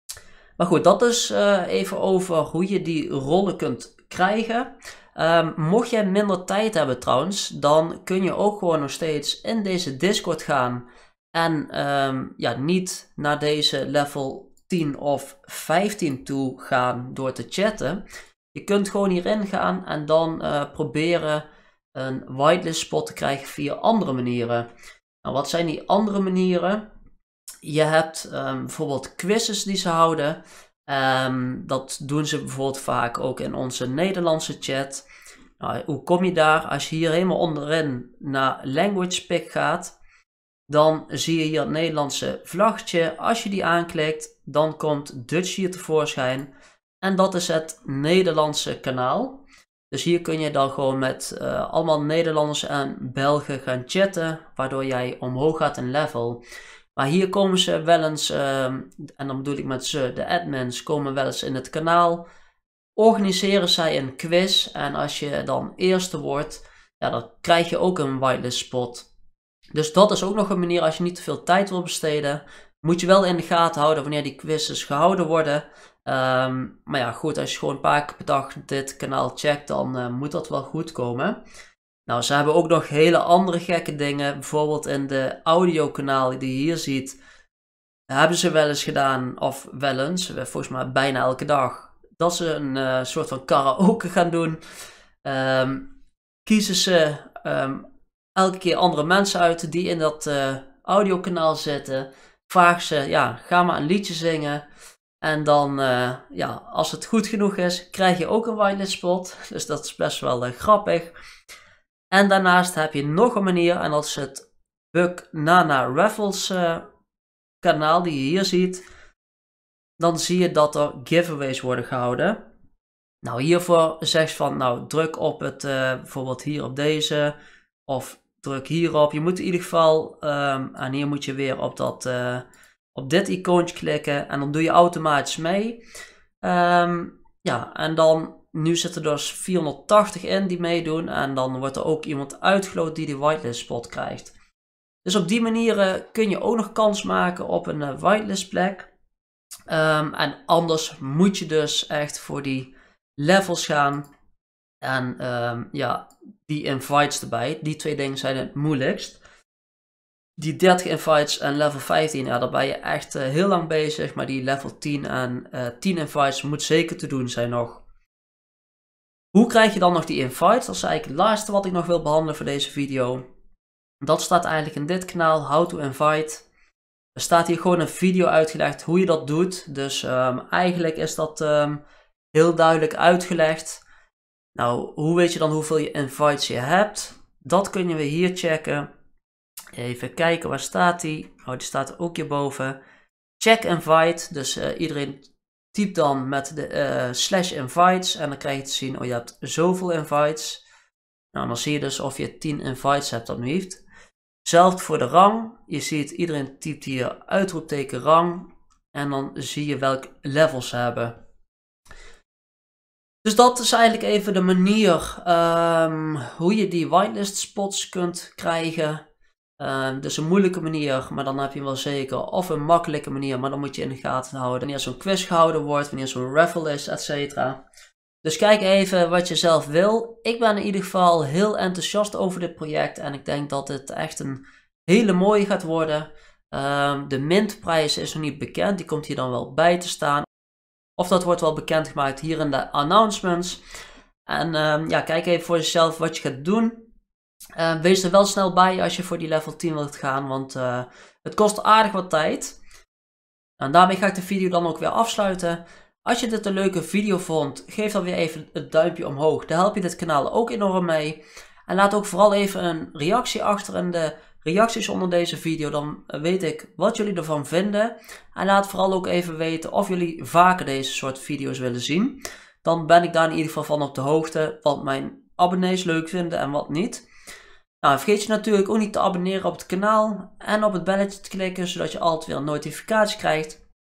Maar goed, dat is uh, even over hoe je die rollen kunt krijgen. Um, mocht jij minder tijd hebben trouwens, dan kun je ook gewoon nog steeds in deze Discord gaan en um, ja, niet naar deze level 10 of 15 toe gaan door te chatten. Je kunt gewoon hierin gaan en dan uh, proberen een whitelist spot te krijgen via andere manieren. Nou, wat zijn die andere manieren? Je hebt um, bijvoorbeeld quizzes die ze houden. Um, dat doen ze bijvoorbeeld vaak ook in onze Nederlandse chat. Nou, hoe kom je daar? Als je hier helemaal onderin naar Language Pick gaat, dan zie je hier het Nederlandse vlaggetje. Als je die aanklikt, dan komt Dutch hier tevoorschijn. En dat is het Nederlandse kanaal. Dus hier kun je dan gewoon met uh, allemaal Nederlanders en Belgen gaan chatten, waardoor jij omhoog gaat in level. Maar hier komen ze wel eens, uh, en dan bedoel ik met ze, de admins, komen wel eens in het kanaal. Organiseren zij een quiz en als je dan eerste wordt, ja, dan krijg je ook een whitelist spot. Dus dat is ook nog een manier als je niet te veel tijd wil besteden. Moet je wel in de gaten houden wanneer die quizzes gehouden worden. Um, maar ja, goed, als je gewoon een paar keer per dag dit kanaal checkt, dan uh, moet dat wel goed komen. Nou, ze hebben ook nog hele andere gekke dingen. Bijvoorbeeld in de audiokanaal die je hier ziet, hebben ze wel eens gedaan, of wel eens, volgens mij bijna elke dag, dat ze een uh, soort van karaoke gaan doen. Um, kiezen ze um, elke keer andere mensen uit die in dat audiokanaal zitten. Vraag ze, ja, ga maar een liedje zingen. En dan, uh, ja, als het goed genoeg is, krijg je ook een whitelist spot. Dus dat is best wel uh, grappig. En daarnaast heb je nog een manier, en dat is het Buck Nana Raffles kanaal die je hier ziet. Dan zie je dat er giveaways worden gehouden. Nou, hiervoor zeg je van, nou, druk op het, bijvoorbeeld hier op deze, of druk hierop. Je moet in ieder geval, um, en hier moet je weer op, dat, op dit icoontje klikken en dan doe je automatisch mee. Um, ja, en dan, nu zitten er dus 480 in die meedoen en dan wordt er ook iemand uitgeloot die die whitelist spot krijgt. Dus op die manieren kun je ook nog kans maken op een uh, whitelist plek. Um, en anders moet je dus echt voor die levels gaan. En um, ja, die invites erbij. Die twee dingen zijn het moeilijkst. Die 30 invites en level 15, ja, daar ben je echt uh, heel lang bezig. Maar die level 10 en uh, 10 invites moet zeker te doen zijn nog. Hoe krijg je dan nog die invite? Dat is eigenlijk het laatste wat ik nog wil behandelen voor deze video. Dat staat eigenlijk in dit kanaal, How to Invite. Er staat hier gewoon een video uitgelegd hoe je dat doet. Dus um, eigenlijk is dat um, heel duidelijk uitgelegd. Nou, hoe weet je dan hoeveel je invites je hebt? Dat kunnen we hier checken. Even kijken, waar staat die? Oh, die staat ook hierboven. Check invite, dus uh, iedereen typt dan met de uh, slash invites en dan krijg je te zien, oh je hebt zoveel invites. Nou, dan zie je dus of je 10 invites hebt of niet. Zelfs voor de rang, je ziet iedereen typt hier uitroepteken rang en dan zie je welk level ze hebben. Dus dat is eigenlijk even de manier um, hoe je die whitelist spots kunt krijgen. Um, dus een moeilijke manier, maar dan heb je wel zeker. Of een makkelijke manier, maar dan moet je in de gaten houden. Wanneer zo'n quiz gehouden wordt, wanneer zo'n raffle is, etc. Dus kijk even wat je zelf wil. Ik ben in ieder geval heel enthousiast over dit project. En ik denk dat het echt een hele mooie gaat worden. Um, de mintprijs is nog niet bekend. Die komt hier dan wel bij te staan. Of dat wordt wel bekendgemaakt hier in de announcements. En um, ja, kijk even voor jezelf wat je gaat doen. Uh, wees er wel snel bij als je voor die level 10 wilt gaan, want uh, het kost aardig wat tijd. En daarmee ga ik de video dan ook weer afsluiten. Als je dit een leuke video vond, geef dan weer even het duimpje omhoog. Daar help je dit kanaal ook enorm mee. En laat ook vooral even een reactie achter in de reacties onder deze video. Dan weet ik wat jullie ervan vinden. En laat vooral ook even weten of jullie vaker deze soort video's willen zien. Dan ben ik daar in ieder geval van op de hoogte wat mijn abonnees leuk vinden en wat niet. Nou, vergeet je natuurlijk ook niet te abonneren op het kanaal en op het belletje te klikken, zodat je altijd weer een notificatie krijgt.